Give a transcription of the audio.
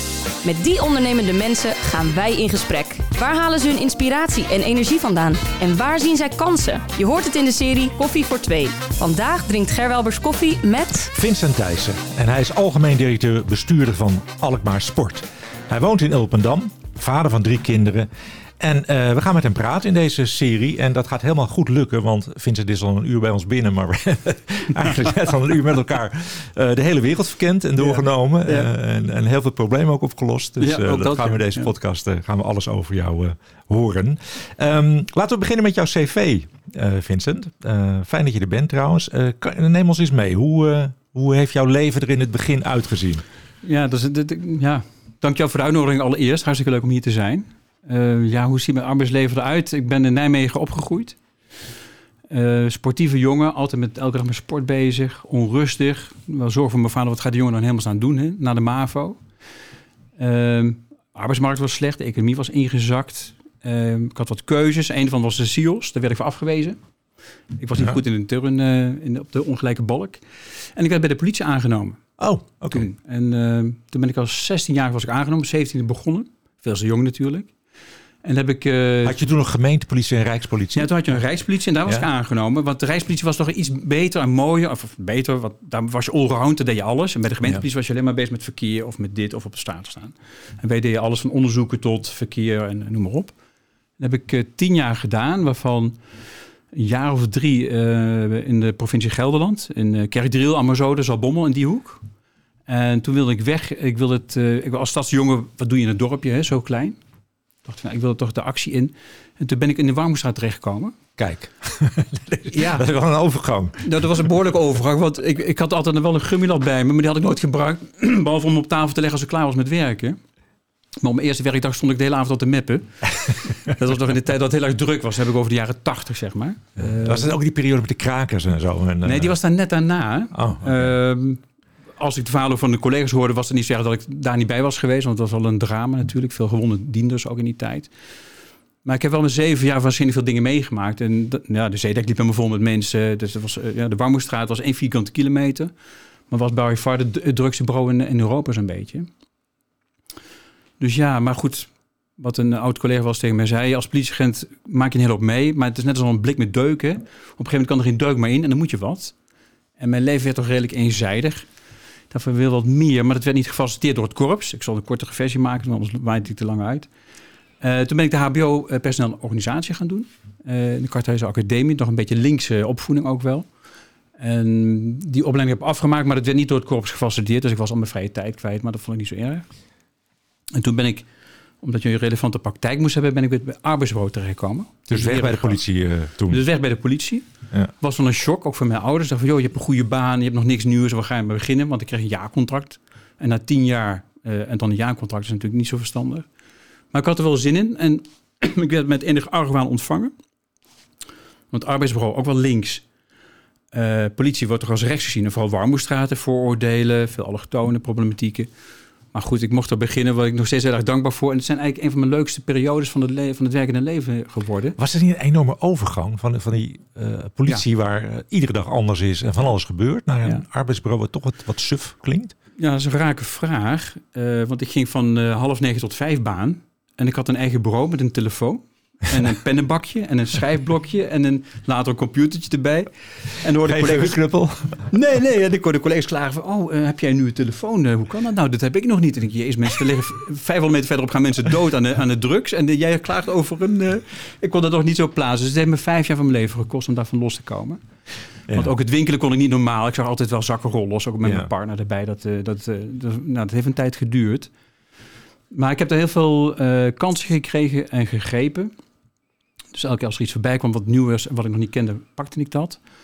Met die ondernemende mensen gaan wij in gesprek. Waar halen ze hun inspiratie en energie vandaan? En waar zien zij kansen? Je hoort het in de serie Koffie voor Twee. Vandaag drinkt Gerwelbers koffie met... Vincent Thijssen. En hij is algemeen directeur bestuurder van Alkmaar Sport. Hij woont in Ulpendam, vader van drie kinderen en uh, we gaan met hem praten in deze serie. En dat gaat helemaal goed lukken, want Vincent is al een uur bij ons binnen. Maar we hebben eigenlijk net al een uur met elkaar uh, de hele wereld verkend en doorgenomen. Ja, ja. Uh, en, en, heel veel problemen ook opgelost. Dus dat, dat, gaan we in deze podcast gaan we alles over jou horen. Um, laten we beginnen met jouw cv, Vincent. fijn dat je er bent trouwens. Kan, neem ons eens mee. Hoe, hoe heeft jouw leven er in het begin uitgezien? Ja, dus, ja, dank jou voor de uitnodiging allereerst. Hartstikke leuk om hier te zijn. Uh, ja, hoe ziet mijn arbeidsleven eruit? Ik ben in Nijmegen opgegroeid. Uh, sportieve jongen, altijd met elke dag met sport bezig. Onrustig. Wel zorg voor mijn vader, wat gaat de jongen dan helemaal staan doen hè? na de MAVO? Uh, arbeidsmarkt was slecht, de economie was ingezakt. ik had wat keuzes. Een van was de SIOS, daar werd ik voor afgewezen. Ik was niet goed in de turn, in, op de ongelijke balk. En ik werd bij de politie aangenomen. Oh, oké. Okay. En toen ben ik als 16 jaar was ik aangenomen, 17 begonnen. Veel te jong natuurlijk. En heb ik, uh, had je toen nog gemeentepolitie en rijkspolitie? Ja, toen had je een rijkspolitie en daar was ik aangenomen. Want de rijkspolitie was toch iets beter en mooier. Of beter, want daar was je allround, daar deed je alles. En bij de gemeentepolitie was je alleen maar bezig met verkeer of met dit of op de straat staan. En wij deden alles van onderzoeken tot verkeer en noem maar op. Dat heb ik uh, tien jaar gedaan, waarvan een jaar of drie uh, in de provincie Gelderland. In uh, Kerkdriel, Amazode, Zalbommel in die hoek. En toen wilde ik weg. Ik wilde het, ik als stadsjongen, wat doe je in het dorpje, hè, zo klein dacht, nou, ik wil toch de actie in. En toen ben ik in de Warmoestraat terechtgekomen. Kijk, ja. dat is wel een overgang. Nou, dat was een behoorlijke overgang, want ik, ik had altijd wel een gummilat bij me, maar die had ik nooit gebruikt. Behalve om op tafel te leggen als ik klaar was met werken. Maar op mijn eerste werkdag stond ik de hele avond op de meppen. dat was nog in de tijd dat het heel erg druk was. Dat heb ik over de jaren tachtig, zeg maar. Was dat ook die periode met de krakers en zo? En, nee, die eh, was daar net daarna. Oh, okay als ik de verhalen van de collega's hoorde, was het niet zeggen dat ik daar niet bij was geweest. Want het was al een drama natuurlijk. Veel gewonnen dienders ook in die tijd. Maar ik heb wel met zeven jaar waanzinnig veel dingen meegemaakt. En ja, de Zeedijk liep helemaal vol met mensen. Dus was, eh, ja, de Warmoestraat was één vierkante kilometer. Maar was bij far het drukste bureau in, in Europa zo'n beetje. Dus ja, maar goed. Wat een oud collega was tegen mij zei. Als politieagent maak je een hele hoop mee. Maar het is net als een blik met deuken. Op een gegeven moment kan er geen deuk meer in. En dan moet je wat. En mijn leven werd toch redelijk eenzijdig. Daarvoor wil wat meer, maar dat werd niet gefaciliteerd door het korps. Ik zal een kortere versie maken, anders waait ik te lang uit. Uh, toen ben ik de HBO-personeel organisatie gaan doen. Uh, in de Karthuizen Academie, nog een beetje linkse opvoeding ook wel. En die opleiding heb ik afgemaakt, maar dat werd niet door het korps gefaciliteerd. Dus ik was al mijn vrije tijd kwijt, maar dat vond ik niet zo erg. En toen ben ik omdat je een relevante praktijk moest hebben, ben ik weer bij arbeidsbureau terechtgekomen. Dus weg bij de politie uh, toen? Dus weg bij de politie. Ja. Was wel een shock, ook voor mijn ouders. Dacht van, joh, je hebt een goede baan, je hebt nog niks nieuws, waar ga je mee beginnen? Want ik kreeg een jaarcontract. En na tien jaar, uh, en dan een jaarcontract is natuurlijk niet zo verstandig. Maar ik had er wel zin in en ik werd met enige argwaan ontvangen. Want arbeidsbureau, ook wel links. Uh, politie wordt toch als rechts gezien. En vooral warmoestraten, vooroordelen, veel allochtone problematieken. Maar goed, ik mocht er beginnen, waar ik nog steeds heel erg dankbaar voor. En het zijn eigenlijk een van mijn leukste periodes van het, van het werkende leven geworden. Was het niet een enorme overgang van, van die uh, politie waar uh, iedere dag anders is en van alles gebeurt, naar een ja. arbeidsbureau wat toch wat, wat suf klinkt? Ja, dat is een rake vraag. Uh, want ik ging van half negen tot vijf baan. En ik had een eigen bureau met een telefoon. En een pennenbakje en een schrijfblokje en een later een computertje erbij. En hoorde collega's knuppel. Nee, nee. En ik hoorde collega's klagen van, oh, uh, heb jij nu een telefoon? Uh, hoe kan dat nou? Dat heb ik nog niet. En ik denk, jezus, mensen, liggen 500 meter verderop gaan mensen dood aan de, aan de drugs. En uh, jij klaagt over een... Ik kon dat nog niet zo plaatsen. Dus het heeft me vijf jaar van mijn leven gekost om daarvan los te komen. Ja. Want ook het winkelen kon ik niet normaal. Ik zag altijd wel zakken rollen, ook met ja. mijn partner erbij. Dat, dat, dat, nou, dat heeft een tijd geduurd. Maar ik heb er heel veel kansen gekregen en gegrepen. Dus elke keer als er iets voorbij kwam wat nieuw was en wat ik nog niet kende, pakte ik dat.